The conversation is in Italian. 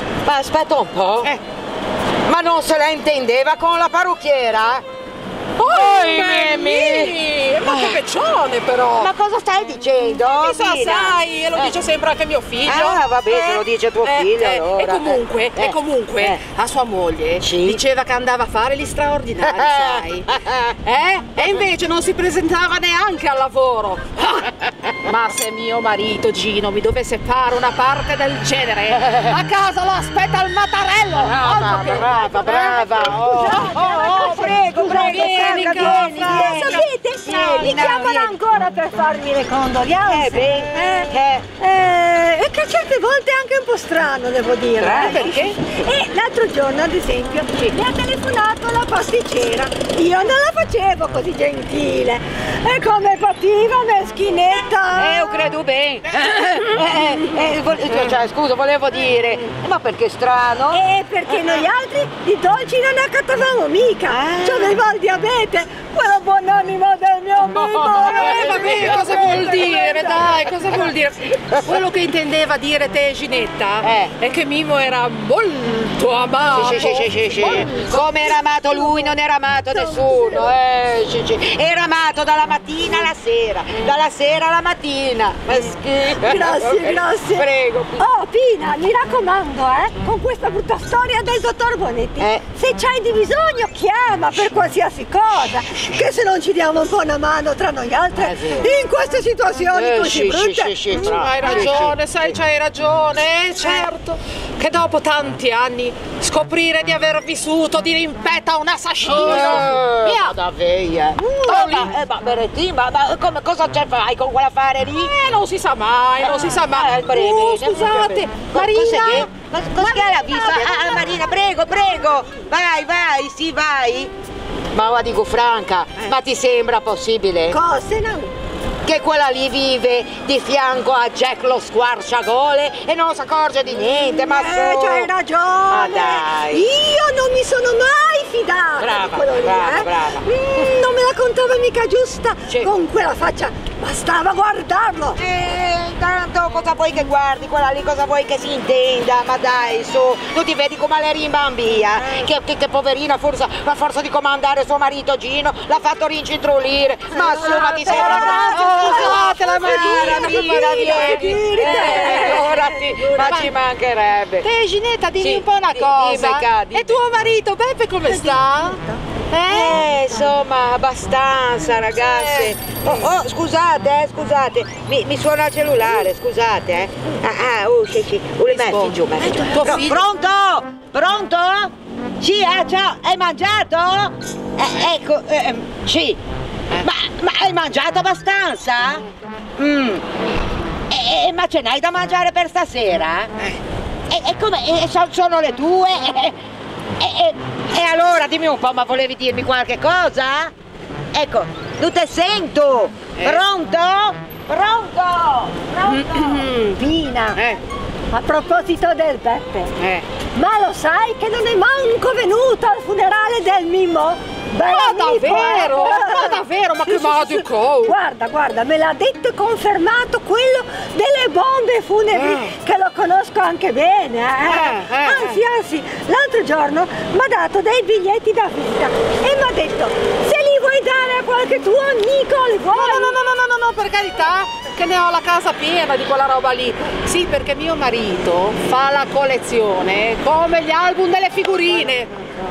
ma aspetta un po'. Eh. Ma non se la intendeva con la parrucchiera? Oh, Mimì! Ma che peccione però! Ma cosa stai dicendo? Chissà, Pina? sai, e lo Eh. dice sempre anche mio figlio. Ah, vabbè, se lo dice tuo figlio, eh, allora. E comunque, Eh, e comunque, eh. a sua moglie Sì. diceva che andava a fare gli straordinari, sai. Eh? E invece non si presentava neanche al lavoro. Ma se mio marito Gino mi dovesse fare una parte del genere, a casa lo aspetta il mattarello. Brava, brava, brava. Oh, oh, oh, per farmi le condoglianze. Eh, beh, eh. Eh, e che certe volte è anche un po' strano, devo dire. Eh, eh. perché? E giorno, ad esempio, mi ha telefonato la pasticcera. Io non la facevo così gentile. E come pativa, meschinetta. Eh, io credo bene. Eh, eh, eh, vo- cioè, scusa, volevo dire, ma perché strano? E perché noi altri di dolci non ne accattavamo mica. Ah. C'aveva il diabete, quella buonanima del mio amico. Eh, vabbè, cosa vuol dire? Dai, cosa vuol dire? Quello che intendeva dire te, Ginetta, Eh. è che Mimo era molto amato. Sì, sì, sì, sì, sì. Come era amato lui, non era amato nessuno. Eh, sì, sì. Era amato dalla mattina alla sera, dalla sera alla mattina. Ma schifo. Grazie, grazie. Prego. Oh, Pina, mi raccomando, eh, con questa brutta storia del dottor Bonetti, Eh. se c'hai di bisogno chiama per qualsiasi cosa, che se non ci diamo un po' una mano tra noi altre, Eh, sì. in queste situazioni Eh, così sì, sì, brutte. sì, sì, Mm, fra- Hai sì, ragione, sì, sai, sì. c'hai ragione, eh, certo. Che dopo tanti anni scoprire di aver vissuto di rimpeta un assassino. Eh, Via. da veia. Oh, ma, eh, ma Beretti, ma, ma come, cosa c'è fai con quell'affare lì? Eh, non si sa mai, non si sa mai. Eh, Uh, scusate, Marina. Cos'è che? Ma cos'è che l'ha vista? Ah, ah, Marina, prego, prego. Vai, vai, sì, vai. Ma ora dico Franca, ma ti sembra possibile Cose no. Che quella lì vive di fianco a Jack lo squarciagole e non si accorge di niente, ma Eh, su. c'hai ragione. Ma dai. Io non mi sono mai fidata Brava, di quello lì, brava, eh. brava. Mm, non me la contava mica giusta Sì. con quella faccia. Bastava guardarlo. Eh, tanto cosa vuoi che guardi, quella lì cosa vuoi che si intenda, ma dai su, tu ti vedi come lei rimbambia, che, che, che poverina forse a forza di comandare suo marito Gino l'ha fatto rincintrulire, ma su ma ti sembra ragazzi, scusate la figurati, Mara, Mara vieni, figurati. eh, figurati, ma ci mancherebbe. Te, Ginetta, dimmi Sì, un po' una di- cosa. Ca, dimmi. E tuo marito, Beppe, come sta? Eh? Eh, insomma, abbastanza ragazze. Oh, oh, scusate, eh, scusate, mi, mi suona il cellulare, scusate, eh. Ah, ah, oh, sì, sì, oh, metti giù, metti giù. Tuo Pro- figlio- pronto? Pronto? Sì, ah, ciao, hai mangiato? Eh, ecco, ehm, sì. Ma, ma hai mangiato abbastanza? Mm. Eh, eh, ma ce n'hai da mangiare per stasera? E, e come? E so- sono le due? E, e- e allora dimmi un po', ma volevi dirmi qualche cosa? Ecco, non te sento! Pronto? Pronto? Pronto? Pina, Eh, a proposito del Beppe, eh. ma lo sai che non è manco venuto al funerale del Mimmo? Beh, Ma amico, davvero? eh. Ma davvero? Ma che magico! Guarda, guarda, me l'ha detto e confermato quello delle bombe funebri, Eh. che lo conosco anche bene. eh. Eh, eh, anzi, anzi, l'altro giorno mi ha dato dei biglietti da visita e mi ha detto, se li vuoi dare a qualche tuo amico, li vuoi? No, no, no, no, no, no, no, per carità, che ne ho la casa piena di quella roba lì. Sì, perché mio marito fa la collezione come gli album delle figurine.